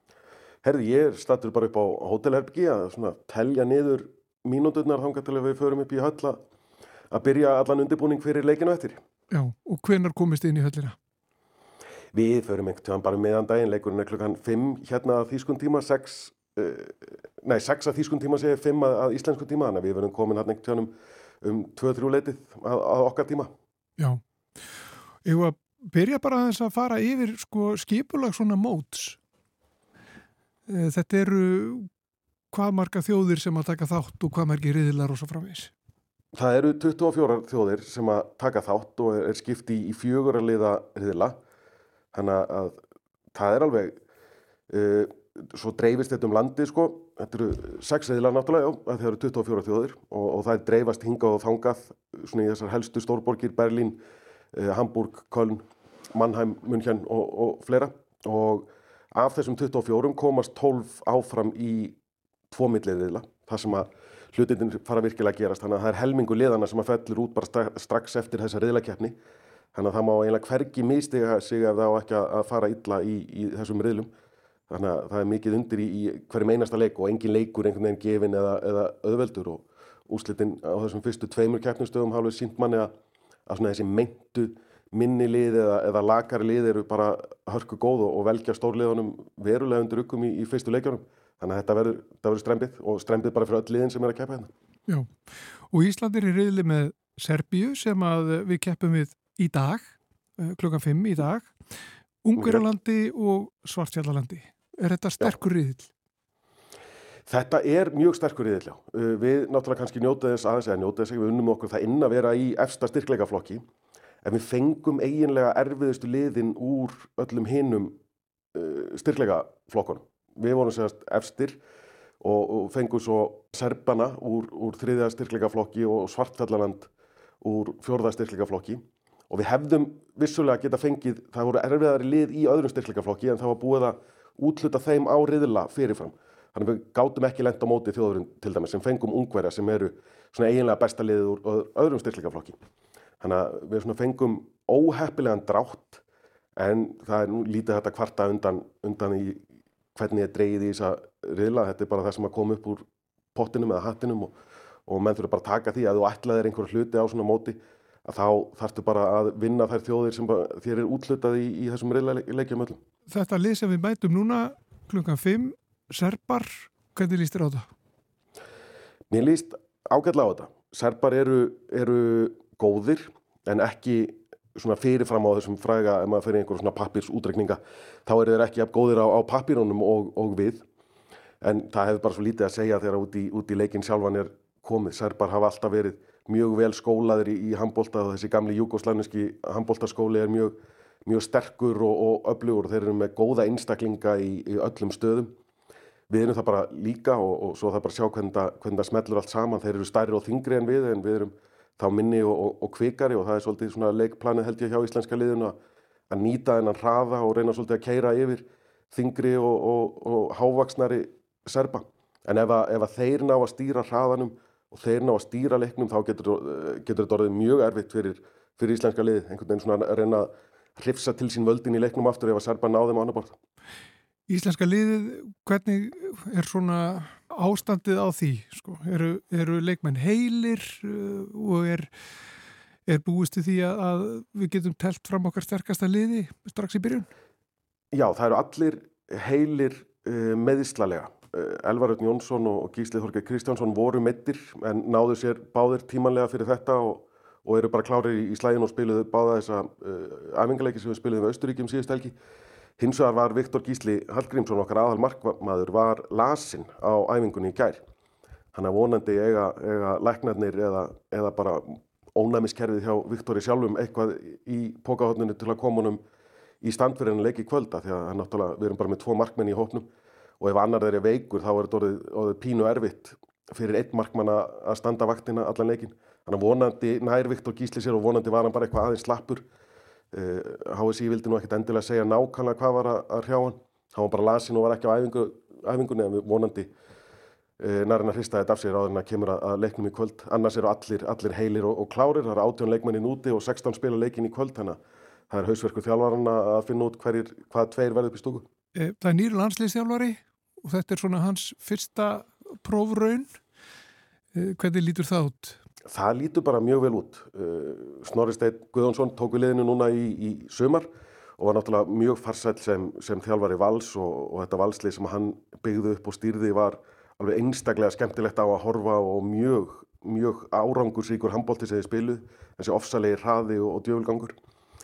Herði, ég er statur bara upp á hótelherbyggi að telja niður mínúturnar þangað til að við förum upp í höll að, byrja allan undirbúning fyrir leikinu eftir. Já, og hvenar komist inn í höllina? Við förum einhvern tíðan bara meðan daginn, leikurinn er klukkan 5 hérna að þýskun tíma, 6, uh, nei 6 að þýskun tíma segir 5 að, að íslensku tíma, þannig að við verðum komin hérna einhvern tíðan um, um 2-3 leitið að, að okkar tíma. Já, ég var að byrja bara að þess að fara yfir sko, skipulag svona móts. Eh, Þetta eru hvað marga þjóðir sem að taka þátt og hvað margir riðilar og svo framvís. Það eru 24 þjóðir sem að taka þátt og er skipt í, fjögur að liða riðla. Þannig að það er alveg, uh, svo dreifist þetta um landi sko. Þetta eru sex riðlar náttúrulega, já, að það eru 24 þjóðir og, og það er dreifast hingað og þangað svona í þessar helstu stórborgir, Berlín, uh, Hamburg, Köln, Mannheim, München og, og fleira. Og af þessum 24 komast 12 áfram í tvo milliðiðla, það sem að hlutindin fara virkilega að gerast, þannig að það er helmingu liðana sem að fellur út bara stra- strax eftir þessa riðlakeppni, þannig að það má eiginlega hvergi mistiga sig ef það á ekki að fara illa í, í þessum riðlum, þannig að það er mikið undir í, í hverjum einasta leik og engin leikur einhvern veginn gefin eða, eða auðveldur og úslitin á þessum fyrstu tveimur keppnustöðum hafa alveg sínt manni að, að svona þessi meintu minni lið eða, eða lakari lið eru bara hörku góð og, og velja stórliðunum verulega undir ykkum í, í fyrstu leikjunum. Þannig að þetta verður, verður strempið og strempið bara fyrir öll liðin sem er að keppa hérna. Já, og Ísland er í riðli með Serbíu sem að við keppum við í dag, eh, klukkan 5 í dag, Ungverjalandi og Svartfjallalandi. Er þetta sterkur riðil? Þetta er mjög sterkur riðill, já. Uh, Við náttúrulega kannski njóta þess aðeins eða njóta þess að við unnum okkur það inn að vera í efsta styrkleikaflokki en við fengum eiginlega erfiðustu liðin úr öllum hinum uh, styrkleikaflokkunum. Við vorum segast efstir og, og fengum svo Serbana úr, úr þriðja styrkleikaflokki og Svartfjallaland úr fjórða styrkleikaflokki og við hefðum vissulega geta fengið, það voru erfiðari lið í öðrum styrkleikaflokki en það var búið að útluta þeim á riðla fyrirfram. Þannig við gátum ekki lent á móti þjóðurinn til dæmis sem fengum ungverja sem eru svona eiginlega besta liðið úr öð- öðrum styrkleikaflokki. Þannig að við svona fengum óheppilegan drátt en það er nú lítið þetta kvarta undan, undan í hvernig er dreigið í þessa riðla. Þetta er bara það sem að koma upp úr pottinum eða hattinum og, og menn þurfa bara að taka því að þú ætlaðir einhverja hluti á svona móti að þá þarftu bara að vinna þær þjóðir sem þér er útlutað í, í þessum riðleikjum öllum. Þetta lið sem við mætum núna klukkan 5, Serbar, hvernig líst þér á það? Mér líst ágætlega á þetta. Serbar eru, eru góðir en ekki svona fyrirfram á þessum fræga ef maður fyrir einhver svona pappirsútrekninga þá eru þeir ekki jafn góðir á, á pappirunum og, og við en það hefur bara svo lítið að segja þegar út í, í leikin sjálfan er komið. Serbar hafa alltaf verið mjög vel skólaðir í, í handbólta og þessi gamli júgoslæniski handbóltaskóli er mjög, mjög sterkur og, og öflugur þeir eru með góða einstaklinga í, í öllum stöðum. Við erum það bara líka og, og svo það bara að sjá hvernig það, hvernig það smellur allt saman. Þeir eru stærri og þingri en við en við erum þá minni og, og, kvikari og það er svolítið svona leikplanið held ég hjá íslenska liðinu að, að nýta þennan hraða og reyna svolítið að keira yfir þingri og hávaksnari serba. En ef, að, ef að þeir ná að stýra hraðanum og þeir ná að stýra leiknum þá getur, eh, getur þetta orðið mjög erfitt fyrir, fyrir íslenska lið. Einhvern veginn svona að reyna að hrifsa til sín völdin í leiknum aftur ef að serba náðum á annar borð. Íslenska liðið, hvernig er svona ástandið á því? Sko? Eru, eru leikmenn heilir uh, og er, er búist til því að, við getum telt fram okkar sterkasta liði strax í byrjun? Já, það eru allir heilir uh, meðislalega. Uh, Elvar Örn Jónsson og Gísli Þorgeir Kristjánsson voru meittir en náðu sér báðir tímanlega fyrir þetta og, og eru bara klárir í, í slægin og spiluðu báða þessa uh, æfingarleiki sem við spiluðum við Austuríkjum síðust helgi. Hins vegar var Viktor Gísli Hallgrímsson okkar aðal markmaður var lasinn á æfingunni í gær. Þannig að vonandi eiga, eiga læknarnir eða, eða bara ónæmiskerfið hjá Viktori sjálfum eitthvað í pókahotninu til að koma honum í standverðinu leiki í kvölda því að náttúrulega, við erum bara með tvo markmenn í hópnum og ef annar þeir er veikur þá er þetta orðið, orðið pínu erfitt fyrir einn markmann að standa vaktina allan leikin. Þannig að vonandi nær Viktor Gísli sér og vonandi var hann bara eitthvað aðeins slappur. HSI vildi nú ekkert endilega segja nákvæmlega hvað var að, hrjá hann. Hann var bara lasin og var ekki á æfingu, æfingunni en vonandi uh, nærinn að hrista þetta af sér áður en að kemur að, leiknum í kvöld. Annars eru allir, allir heilir og, og klárir. Það eru 18 leikmennin úti og 16 spila leikin í kvöld. Þannig að það er hausverku þjálfarana að finna út hverjir, hvað tveir verður upp í stúku. Eh, Það er nýri landsliðstjálfari og þetta er svona hans fyrsta prófraun. Eh, Hvernig lítur það út? Það lítur bara mjög vel út. Uh, Snorri Steinn Guðjónsson tók við liðinu núna í, í sömar og var náttúrulega mjög farsæll sem, sem þjálfari vals og, og þetta valslið sem hann byggði upp og stýrði var alveg einstaklega skemmtilegt á að horfa og mjög, mjög árangursíkur handbólti sem þið spiluð, þessi ofsalegi hraði og, og djöfulgangur.